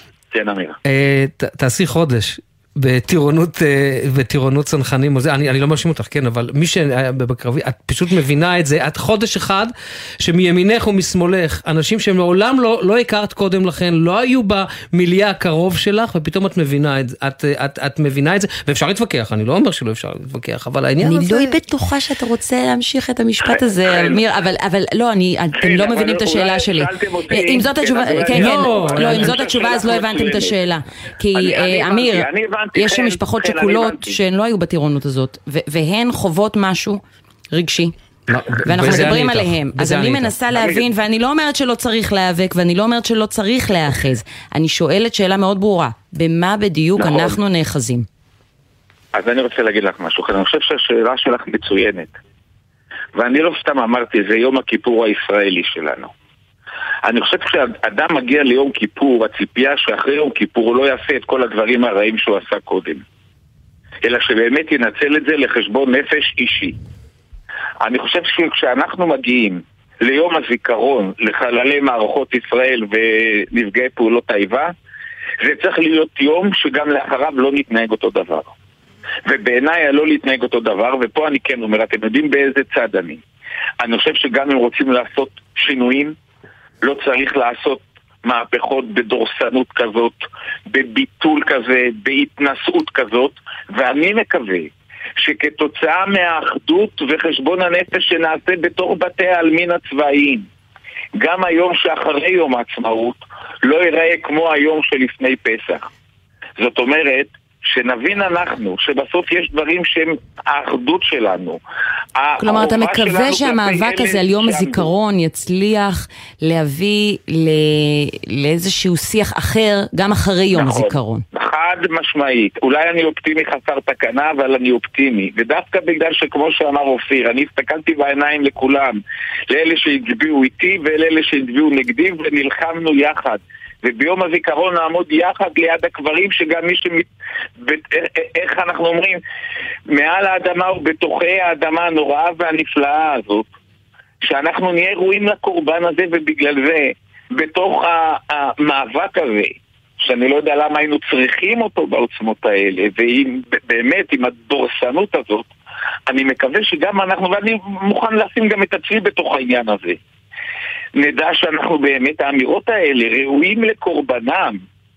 כן, אמיר. אה, תעשי חודש. בטירונות, אה, בטירונות צנחנים, אני, אני לא מאשים אותך, כן, אבל מי שהיה בקרבי, את פשוט מבינה את זה, את חודש אחד שמימינך ומשמאלך, אנשים שמעולם לא, לא הכרת קודם לכן, לא היו במיליה הקרוב שלך, ופתאום את מבינה את את, את, את מבינה את זה, ואפשר להתווכח, אני לא אומר שלא אפשר להתווכח, אבל העניין אני הזה... אני לא בטוחה שאתה רוצה להמשיך את המשפט הזה, אמיר, אבל, אבל לא, אני, אתם לא מבינים את השאלה שלי. אם זאת התשובה, כן, כן, לא, לא, אם זאת התשובה אז לא הבנתם את השאלה. כי אמיר, יש שם משפחות שכולות שהן לא היו בטירונות הזאת, והן חוות משהו רגשי. ואנחנו מדברים עליהם. אז אני מנסה להבין, ואני לא אומרת שלא צריך להיאבק, ואני לא אומרת שלא צריך להיאחז. אני שואלת שאלה מאוד ברורה, במה בדיוק נכון. אנחנו נאחזים? אז אני רוצה להגיד לך משהו, אני חושב שהשאלה שלך מצוינת. ואני לא סתם אמרתי, זה יום הכיפור הישראלי שלנו. אני חושב כשאדם מגיע ליום כיפור, הציפייה שאחרי יום כיפור הוא לא יעשה את כל הדברים הרעים שהוא עשה קודם. אלא שבאמת ינצל את זה לחשבון נפש אישי. אני חושב שכשאנחנו מגיעים ליום הזיכרון לחללי מערכות ישראל ונפגעי פעולות האיבה, זה צריך להיות יום שגם לאחריו לא נתנהג אותו דבר. ובעיניי הלא להתנהג אותו דבר, ופה אני כן אומר, אתם יודעים באיזה צד אני. אני חושב שגם אם רוצים לעשות שינויים, לא צריך לעשות מהפכות בדורסנות כזאת, בביטול כזה, בהתנשאות כזאת, ואני מקווה שכתוצאה מהאחדות וחשבון הנפש שנעשה בתוך בתי העלמין הצבאיים, גם היום שאחרי יום העצמאות לא ייראה כמו היום שלפני פסח. זאת אומרת שנבין אנחנו, שבסוף יש דברים שהם האחדות שלנו. כלומר, אתה מקווה שהמאבק הזה על יום. הזיכרון יצליח להביא ל... לאיזשהו שיח אחר, גם אחרי יום נכון. הזיכרון. חד משמעית. אולי אני אופטימי חסר תקנה, אבל אני אופטימי. ודווקא בגלל שכמו שאמר אופיר, אני הסתכלתי בעיניים לכולם, לאלה שהצביעו איתי ולאלה שהצביעו נגדי, ונלחמנו יחד. וביום הזיכרון נעמוד יחד ליד הקברים שגם מי ש... איך אנחנו אומרים? מעל האדמה ובתוכי האדמה הנוראה והנפלאה הזאת, שאנחנו נהיה ראויים לקורבן הזה ובגלל זה, בתוך המאבק הזה, שאני לא יודע למה היינו צריכים אותו בעוצמות האלה, ואם באמת, עם הדורסנות הזאת, אני מקווה שגם אנחנו, ואני מוכן לשים גם את עצמי בתוך העניין הזה. נדע שאנחנו באמת, האמירות האלה ראויים לקורבנם,